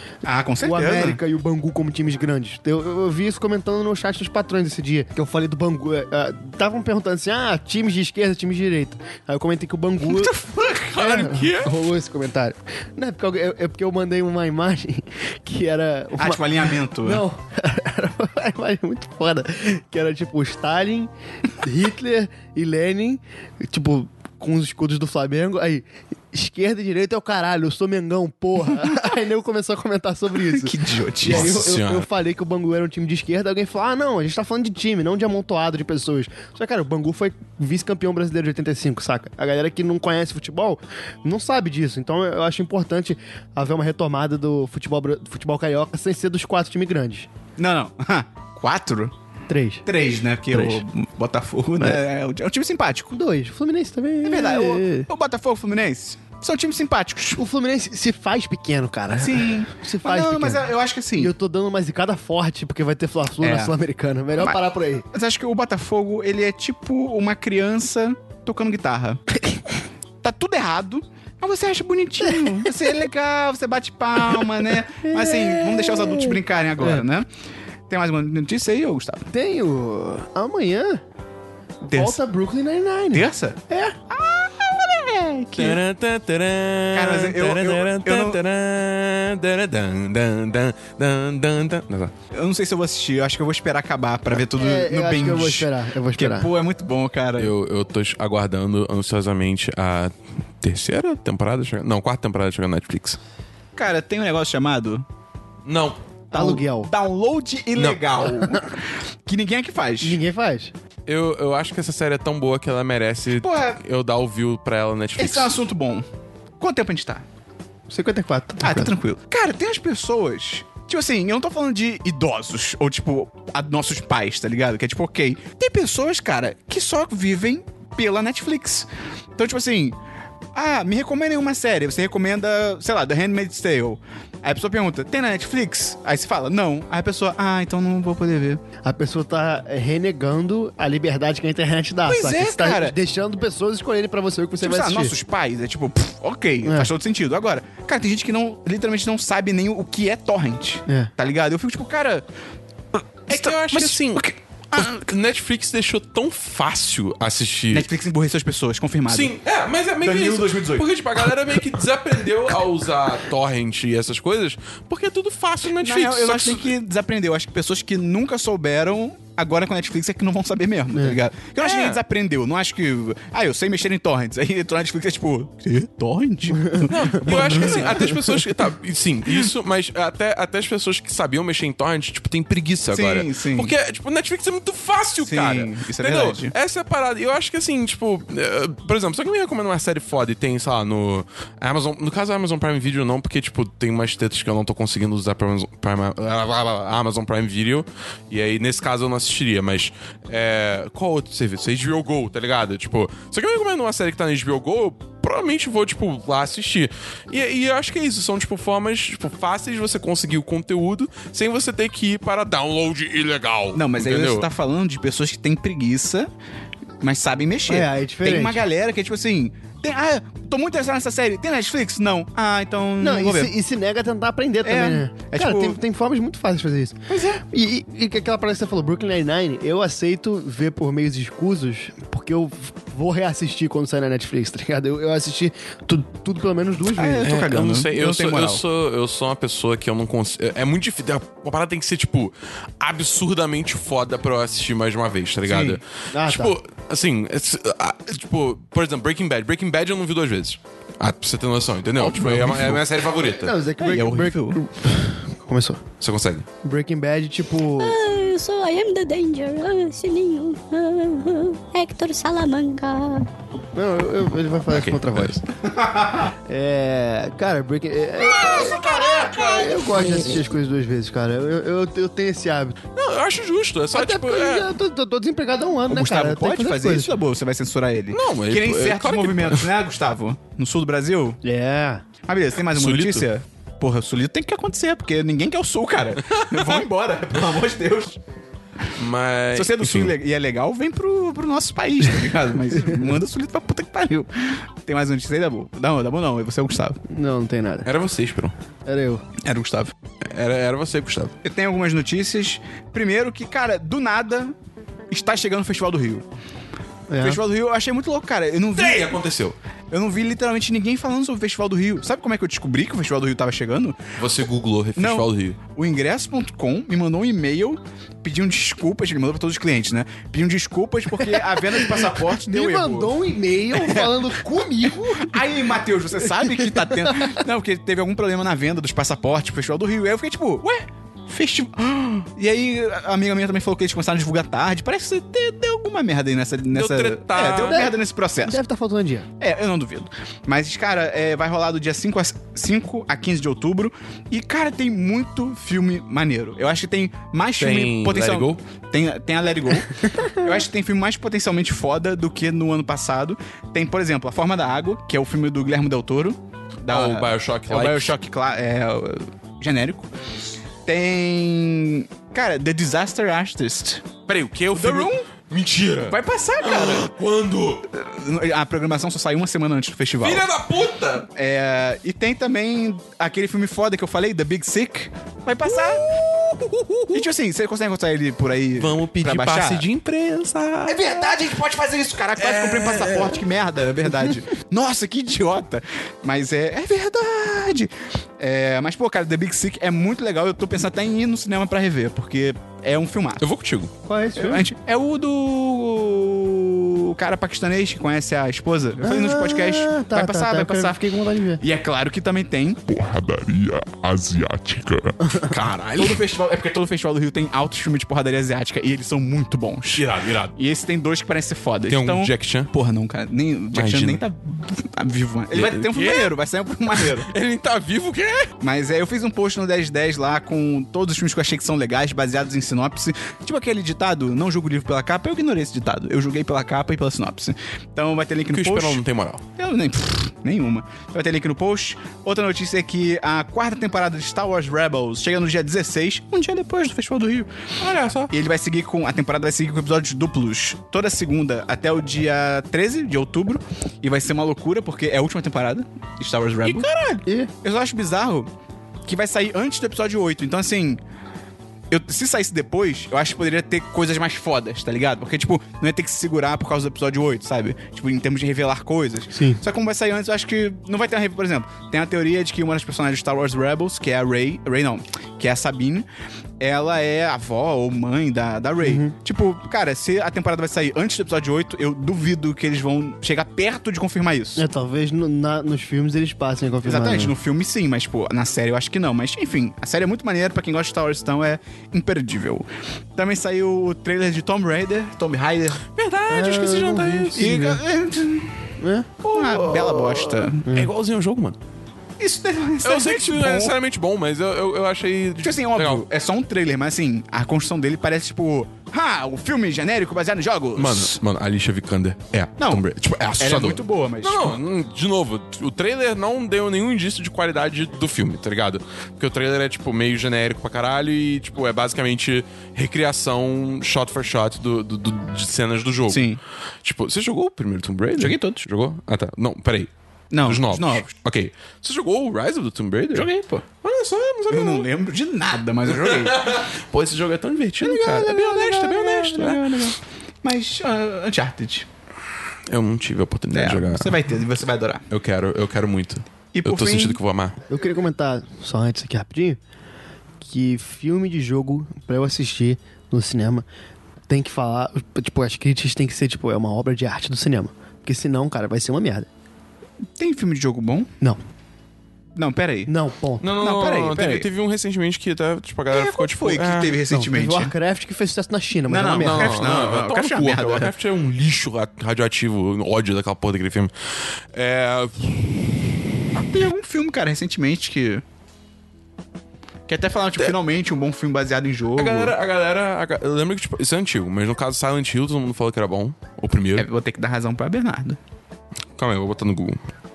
Ah, com o certeza. América e o Bangu como times grandes. Eu, eu- eu vi isso comentando no chat dos patrões esse dia, que eu falei do Bangu. Estavam perguntando assim, ah, times de esquerda, times de direita. Aí eu comentei que o Bangu... Caralho, o que é? Rolou esse comentário. Não, é porque eu, é- é porque eu mandei uma imagem que era... Uma... Ah, tipo, alinhamento. Não, era uma imagem muito foda. Que era tipo Stalin, Hitler e Lenin, tipo, com os escudos do Flamengo. Aí, esquerda e direita é o caralho, eu sou Mengão, porra. aí nego começou a comentar sobre isso. Que E aí idiotice. eu- Nossa eu, eu, Senhora. falei que o Bangu era um time de esquerda, alguém falou: ah, não, a gente tá falando de time, não de amontoado de pessoas. Só que, cara, o Bangu foi vice-campeão brasileiro de 85, saca? A galera que não conhece futebol não sabe disso. Então eu acho importante haver uma retomada do futebol, bra- do futebol carioca sem ser dos quatro times grandes. Não, não. Quatro? Três. Três, né? Porque Três. o Botafogo, né? É um é um time simpático. Dois. O Fluminense também. É verdade. O, o Botafogo e o Fluminense são times simpáticos. O Fluminense se faz pequeno, cara. Sim. Se faz Mas, não, pequeno. mas eu acho que E assim. eu tô dando uma zicada forte, porque vai ter Fla-Flu É. na Sul-Americana. Melhor Mas- parar por aí. Mas acho que o Botafogo, ele é tipo uma criança tocando guitarra. tá tudo errado. Mas você acha bonitinho, você é legal, você bate palma, né? Mas assim, vamos deixar os adultos brincarem agora, É. né? Tem mais uma notícia aí, ô Gustavo? Tenho. Amanhã. Terça. Volta Brooklyn Nine-Nine. Terça? É. Taran, taran, taran, Cara, mas eu- eu- taran, eu- taran, eu não- taran, taran, dan, dan, dan, dan, dan, dan. Não, tá. Eu não sei se eu vou assistir, eu acho que eu vou esperar acabar pra ver tudo É, no eu acho binge. que eu vou esperar, eu vou Porque, esperar. pô, é muito bom, cara. Eu, eu tô aguardando ansiosamente a terceira temporada chegando. Não, quarta temporada chegando na Netflix. Cara, tem um negócio chamado... Não. Tá Aluguel. Download ilegal. que ninguém aqui faz. Ninguém faz. Eu, eu acho que essa série é tão boa que ela merece Porra. eu dar o view pra ela na Netflix. Esse é um assunto bom. Quanto tempo a gente tá? 54. Ah, tá tranquilo. Cara, tem as pessoas. Tipo assim, eu não tô falando de idosos ou, tipo, a- nossos pais, tá ligado? Que é tipo, ok. Tem pessoas, cara, que só vivem pela Netflix. Então, tipo assim. Ah, me recomendem uma série. Você recomenda, sei lá, The Handmaid's Tale. Aí a pessoa pergunta, tem na Netflix? Aí você fala, não. Aí a pessoa, ah, então não vou poder ver. A pessoa tá é, renegando a liberdade que a internet dá, Pois saca? é, Você tá cara. deixando pessoas escolherem pra você o que você Tipo, vai sei lá, assistir. nossos pais, é tipo, pff, ok, É. faz todo sentido. Agora, cara, tem gente que não, literalmente não sabe nem o que é torrent, É. tá, tá ligado? Eu fico tipo, cara... É que eu acho que assim. o Netflix deixou tão fácil assistir. Netflix emburreceu as pessoas, confirmado. Sim, é, mas é meio que Danilo isso. 2018. Porque, tipo, a galera meio que desaprendeu a usar torrent e essas coisas, porque é tudo fácil no Na Netflix. real, eu só não acho nem que... que desaprendeu. Acho que pessoas que nunca souberam, agora com a Netflix é que não vão saber mesmo, tá ligado? Eu não acho que É. ninguém desaprendeu. Não acho que. Ah, eu sei mexer em torrents. Aí entrou na Netflix e é tipo. "Quê? Torrent? E eu acho que assim, até as pessoas que. Tá, sim, isso, mas até, até as pessoas que sabiam mexer em torrent, tipo, tem preguiça Sim, agora. sim. Porque, tipo, Netflix é muito fácil, Sim, cara. isso é Entendeu? verdade. Essa é a parada. E eu acho que assim, tipo, eh, por exemplo, se alguém me recomenda uma série foda e tem, sei lá, no Amazon. No caso, Amazon Prime Video não, porque, tipo, tem umas tetas que eu não tô conseguindo usar pra Amazon Prime, ah, blá, blá, Amazon Prime Video. E aí, nesse caso, eu não assistiria, mas. eh, qual outro serviço? HBO Go, tá ligado? Tipo, se alguém me recomenda uma série que tá na HBO Go, eu provavelmente vou, tipo, lá assistir. E, e eu acho que é isso. São, tipo, formas, tipo, fáceis de você conseguir o conteúdo sem você ter que ir para download ilegal. Não, mas aí entendeu? você tá falando de pessoas que têm preguiça, mas sabem mexer. É, é diferente. Tem uma galera que é tipo assim. tem- ah, tô muito interessado nessa série. Tem Netflix? Não. Ah, então. Não, Não, e vou ver. se, e se nega a tentar aprender também, né? É Cara, tipo- tem, tem formas muito fáceis de fazer isso. Pois é. E, e- e aquela parada que você falou, Brooklyn Nine-Nine, eu aceito ver por meios escusos, porque eu vou reassistir quando sair na Netflix, tá ligado? Eu, eu assisti tu- tudo pelo menos duas Ah, vezes. eu tô É, cagando. Eu não sei, eu, não tenho sou, eu, moral. sou, eu sou uma pessoa que eu não consigo. É muito difícil. Uma parada tem que ser, tipo, absurdamente foda pra eu assistir mais de uma vez, tá ligado? Ah, tá. tipo, assim, esse- ah, tipo, por exemplo, Breaking Bad. Breaking Bad eu não vi duas vezes. Ah, pra você ter noção, entendeu? tipo, é, uma- é a minha série favorita. Não, mas é que É, e é Break- horrível. Começou. Você consegue. Breaking Bad, tipo... É, Ah, Eu sou I am the danger, ah, sininho, ah, ah, Hector Salamanca. Não, eu- eu- ele vai falar Ok. com outra voz. É. Cara, Breaking. É, eu gosto de assistir as coisas duas vezes, cara. Eu, eu, eu tenho esse hábito. Não, eu acho justo. É só, Até tipo. porque é- eu tô, tô- tô desempregado há um ano, Ô, né, Gustavo, cara? Eu tenho que pode fazer coisas. isso, Dabu? Você vai censurar ele? Não, mas- Que nem é, certos claro que movimentos, né, Gustavo? No sul do Brasil. É. Mas beleza, tem mais uma Sulito? notícia? Porra, o Sulito tem que acontecer, porque ninguém quer o Sul, cara. Vão embora, pelo amor de Deus. Mas. Se você é do enfim. Sul e é legal, vem pro, pro nosso país, tá ligado? Mas manda o Sulito pra puta que pariu. Tem mais uma notícia aí, Dabu? Não, Dabu não, você é o Gustavo. Não, não tem nada. Era você, Esperon. Era eu. Era o Gustavo. Era, era você, Gustavo. Eu tenho algumas notícias. Primeiro que, cara, do nada está chegando o Festival do Rio. É. Festival do Rio, eu achei muito louco, cara. Eu não vi. Tem, aconteceu. Eu não vi literalmente ninguém falando sobre o Festival do Rio. Sabe como é que eu descobri que o Festival do Rio tava chegando? Você googlou Festival do Rio. O ingresso.com me mandou um e-mail pedindo desculpas, ele mandou pra todos os clientes, né? Pedindo desculpas porque a venda de passaporte deu Me erro. mandou um e-mail falando comigo. Aí, Matheus, você sabe que tá tendo. Não, porque teve algum problema na venda dos passaportes pro Festival do Rio. Aí eu fiquei tipo, ué? Festival. E aí, a amiga minha também falou que eles começaram a divulgar tarde. Parece que te- deu alguma merda aí nessa. nessa... treta. É, deu Deve- merda nesse processo. Deve estar faltando um dinheiro. É, eu não duvido. Mas, cara, é, vai rolar do dia 5 a, 5 a 15 de outubro. E, cara, tem muito filme maneiro. Eu acho que tem mais Tem filme Let potencial. It Go? Tem, tem a Let It Go. eu acho que tem filme mais potencialmente foda do que no ano passado. Tem, por exemplo, A Forma da Água, que é o filme do Guilherme Del Toro. Da, Ah, o Bioshock É o Light. Bioshock cla- é, o- genérico. Tem. Cara, The Disaster Artist. Peraí, o que é o filme? Room? Mentira. Vai passar, cara. Quando? A programação só saiu uma semana antes do festival. Filha da puta! É, e tem também aquele filme foda que eu falei, The Big Sick. Vai passar. E tipo assim, você consegue encontrar ele por aí? pra baixar? imprensa. É verdade, a gente pode fazer isso, caraca. É. Quase comprei um passaporte, que merda, é verdade. Nossa, que idiota. Mas é, é verdade. É, mas, pô, cara, The Big Sick é muito legal. Eu tô pensando até em ir no cinema pra rever, porque é um filmato. Eu vou contigo. Qual é esse A gente- é o do. O cara paquistanês que conhece a esposa. Eu falei nos podcasts. tá, vai tá, passar, tá, vai eu passar. Fiquei com vontade de ver. E é claro que também tem porradaria asiática. Caralho. Todo festival, é porque todo festival do Rio tem altos filmes de porradaria asiática e eles são muito bons. Irado, irado. E esse tem dois que parecem ser fodas. Tem um então, Jack Chan? Porra, não, cara. Nem, o Jack Chan Imagina. nem tá, tá vivo. mais. Ele vai ter um filme Quê? maneiro, vai sair um filme maneiro. Ele nem tá vivo, o quê? Mas é, eu fiz um post no 1010 lá com todos os filmes que eu achei que são legais, baseados em sinopse. Tipo aquele ditado, não julgo o livro pela capa, eu ignorei esse ditado. Eu julguei pela capa e pela sinopse. Então vai ter link no Que o post. Esperão não tem moral. Eu nem. pff, nenhuma. Vai ter link no post. Outra notícia é que a quarta temporada de Star Wars Rebels chega no dia 16, um dia depois do Festival do Rio. Olha só. E ele vai seguir com. A temporada vai seguir com episódios duplos toda segunda até o dia 13 de outubro. E vai ser uma loucura, porque é a última temporada de Star Wars Rebels. E Eu só acho bizarro que vai sair antes do episódio 8. Então, assim. eu- se saísse depois, eu acho que poderia ter coisas mais fodas, tá ligado? Porque, tipo, não ia ter que se segurar por causa do episódio 8, sabe? Tipo, em termos de revelar coisas. Sim. Só que como vai sair antes, eu acho que não vai ter uma review. Por exemplo, tem a teoria de que uma das personagens de Star Wars Rebels, que é a Rey... Rey não, que é a Sabine, ela é a avó ou mãe da, da Rey. Tipo, cara, se a temporada vai sair antes do episódio 8, eu duvido que eles vão chegar perto de confirmar isso. é, talvez no- na- nos filmes eles passem a confirmar. Exatamente, né? no filme sim, mas pô, na série eu acho que não. Mas enfim, a série é muito maneira, pra quem gosta de Star Wars, então é imperdível. Também saiu o trailer de Tomb Raider, Tomb Raider. Verdade, eu esqueci de jantar isso. E, né? é, uma bela bosta. É igualzinho ao jogo, mano. Isso deve Eu sei que isso não é necessariamente bom, mas eu, eu, eu achei. Tipo assim, óbvio, legal. é só um trailer, mas assim, a construção dele parece tipo. Ah, o filme genérico baseado em jogos. Mano, mano, a Alicia Vikander é. Não. Tomb Raider. Tipo, é ela é assustador. muito boa, mas. Não, não, de novo, o trailer não deu nenhum indício de qualidade do filme, tá ligado? Porque o trailer é, tipo, meio genérico pra caralho e, tipo, é basicamente recriação shot for shot do, do- do- de cenas do jogo. Sim. Tipo, você jogou o primeiro Tomb Raider? Joguei todos. Jogou? Ah, tá. Não, peraí. Não, Os novos. os novos. Ok. Você jogou o Rise of the Tomb Raider? Joguei, pô. Olha só, é não sabia Eu não não. lembro de nada, mas eu joguei. Pô, esse jogo é tão divertido, cara. é bem honesto, é bem honesto. né? Mas, ah, Uncharted. Eu não tive a oportunidade É, de jogar. você vai ter, você vai adorar. Eu quero, eu quero muito. E eu por tô fim- sentindo que eu vou amar. Eu queria comentar só antes aqui rapidinho que filme de jogo pra eu assistir no cinema tem que falar, tipo, as críticas tem que ser tipo, é uma obra de arte do cinema. Porque senão, cara, vai ser uma merda. Tem filme de jogo bom? Não. Não, pera aí. Não, ponto. Não, não, Não, não. peraí, não, teve- peraí. Teve, um recentemente que tá, tipo, a galera É, ficou qual tipo. foi que ah, teve Teve recentemente? Warcraft que fez sucesso na China, mas Não, é uma merda. Warcraft não, vai Warcraft tomar é no cu, merda. cara. Warcraft é um lixo ra- radioativo, eu ódio daquela porra daquele filme. É. Tem algum filme, cara, recentemente que. Que até falaram, tipo, finalmente um bom filme baseado em jogo. A galera, a galera. a ga- eu lembro que, tipo, isso é antigo, mas no caso Silent Hill, todo mundo falou que era bom. O primeiro. É, vou ter que dar razão pra Bernardo. Calma aí, eu vou botar no Google.